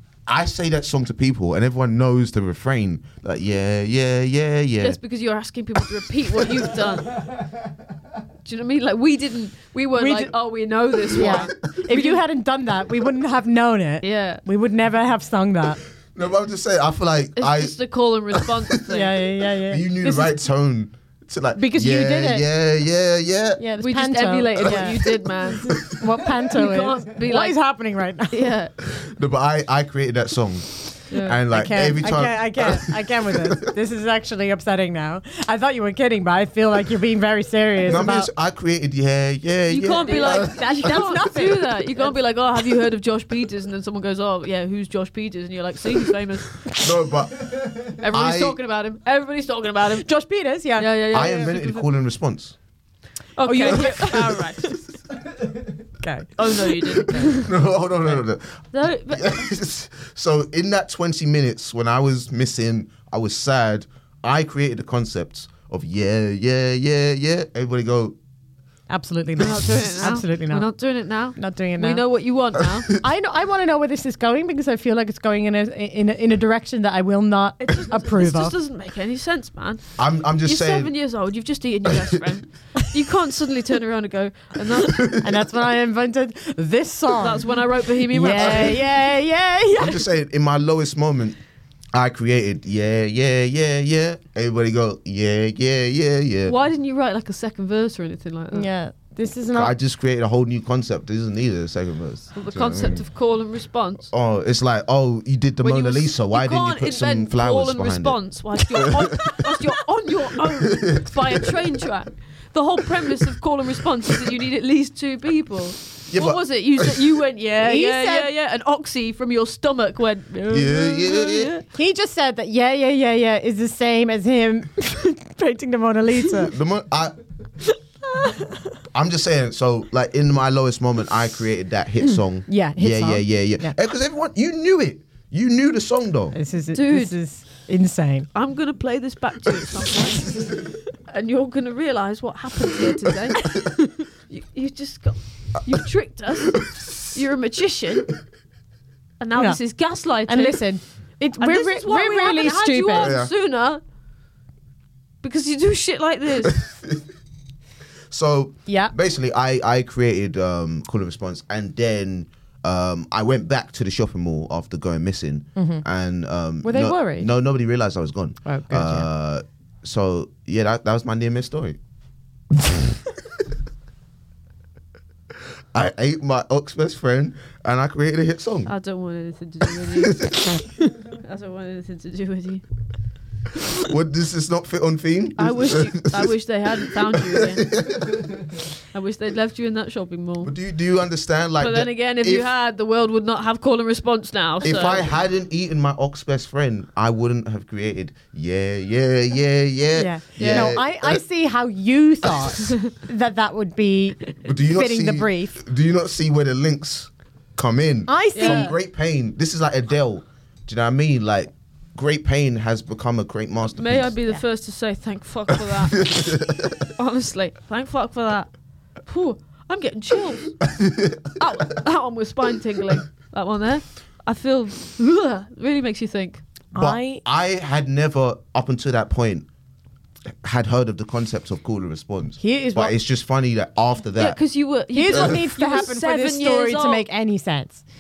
I say that song to people, and everyone knows the refrain. Like yeah, yeah, yeah, yeah. Just because you're asking people to repeat what you've done. Do you know what I mean? Like we didn't, we weren't We like, did- oh, we know this Yeah. one. if you hadn't done that, we wouldn't have known it. Yeah. We would never have sung that. no, but I'm just saying. I feel like It's I just a call and response thing. Yeah, yeah, yeah. you knew the This right Is, tone to like Because you yeah, did it. Yeah, yeah, yeah. yeah, this We just panto. emulated Yeah. what you did, man. what panto You is. can't be what like- is happening right now? yeah. No, but I I created that song, and I like can't, every I time can't, I can't, I can't with this. This is actually upsetting now. I thought you were kidding, but I feel like you're being very serious No, I'm about. just- I created yeah, yeah, You yeah. can't be like, you can't nothing. do that. You can't be like, oh, have you heard of Josh Peters? And then someone goes, oh, yeah, who's Josh Peters? And you're like, see, he's famous. no, but Everybody's I- talking about him. Everybody's talking about him. Josh Peters, yeah. Yeah, yeah, yeah. I yeah. invented call and response. Oh, you didn't All right. Okay. Oh no, you didn't. No, hold on, no, no, no. No, but so in that 20 minutes when I was missing, I was sad, I created the concept of yeah, yeah, yeah, yeah. Everybody go, Absolutely we're not not. doing it now. Absolutely not. We're not doing it now. Not doing it now. We know what you want now. I know, I want to know where this is going because I feel like it's going in a in a, in a direction that I will not approve This just of. doesn't make any sense, man. I'm I'm just You're saying seven years old. You've just eaten your best friend. You can't suddenly turn around and go. And that, And that's when I invented this song. that's when I wrote Bohemian yeah, Rhapsody. yeah, yeah, I'm yeah. just saying in my lowest moment I created yeah, yeah, yeah, yeah. Everybody go, yeah, yeah, yeah, yeah. Why didn't you write like a second verse or anything like that? Yeah, this is I not. just created a whole new concept. It doesn't need a second verse. Do you know The what I concept mean? of call and response. Oh, it's like, oh, you did the When you Mona was- Lisa. Why didn't you can't put some invent flowers call and behind it? response whilst you're, on, whilst you're on your own by a train track. The whole premise of call and response is that you need at least two people. Yeah, what but- was it? You said you went yeah He yeah said- yeah yeah, and oxy from your stomach went yeah yeah, yeah. he just said that yeah, yeah, yeah, yeah is the same as him painting the Mona Lisa. The mo- I, I'm just saying. So, like in my lowest moment, I created that hit song. Mm. Yeah, hit yeah, song. yeah, yeah, yeah. Because everyone, you knew it. You knew the song though. This is Dude. this is insane. I'm gonna play this back to you at some point, and you're gonna realise what happened here today. you, you just got you tricked us. You're a magician, and now Yeah. this is gaslighting. And listen, it, And we're this re- is why we're we really haven't Had you on stupid. Yeah. sooner because you do shit like this. So Yeah. basically, I I created um, call and response, and then um, I went back to the shopping mall after going missing, Mm-hmm. and um, Were they no- worried? No, nobody realized I was gone. Oh, good, uh, so yeah, that, that was my near miss story. I ate my ox best friend, and I created a hit song. I don't want anything to do with you. I don't want anything to do with you. What does this not fit on theme? I wish you, I wish they hadn't found you again. I wish they'd left you in that shopping mall. But do you, do you understand? Like, But then that again, if, you had, the world would not have call and response now. if so. I hadn't eaten my ox best friend, I wouldn't have created. Yeah, yeah, yeah, yeah, Yeah. No, I, Uh, I see how you thought that that would be But do you not fitting the see- brief. Do you not see where the links come in? I see. From great pain, this is like Adele. Do you know what I mean? Like, great pain has become a great masterpiece. May I be the first to say thank fuck for that. Honestly, thank fuck for that. Whew, I'm getting chills. Ow, that one was spine tingling. That one there. I feel really makes you think. But I- I, had never, up until that point, had heard of the concept of call and response. Here is but what- it's just funny that after Yeah, that, because you were. You, Here's what you needs to were happen for this seven years story to old. make any sense.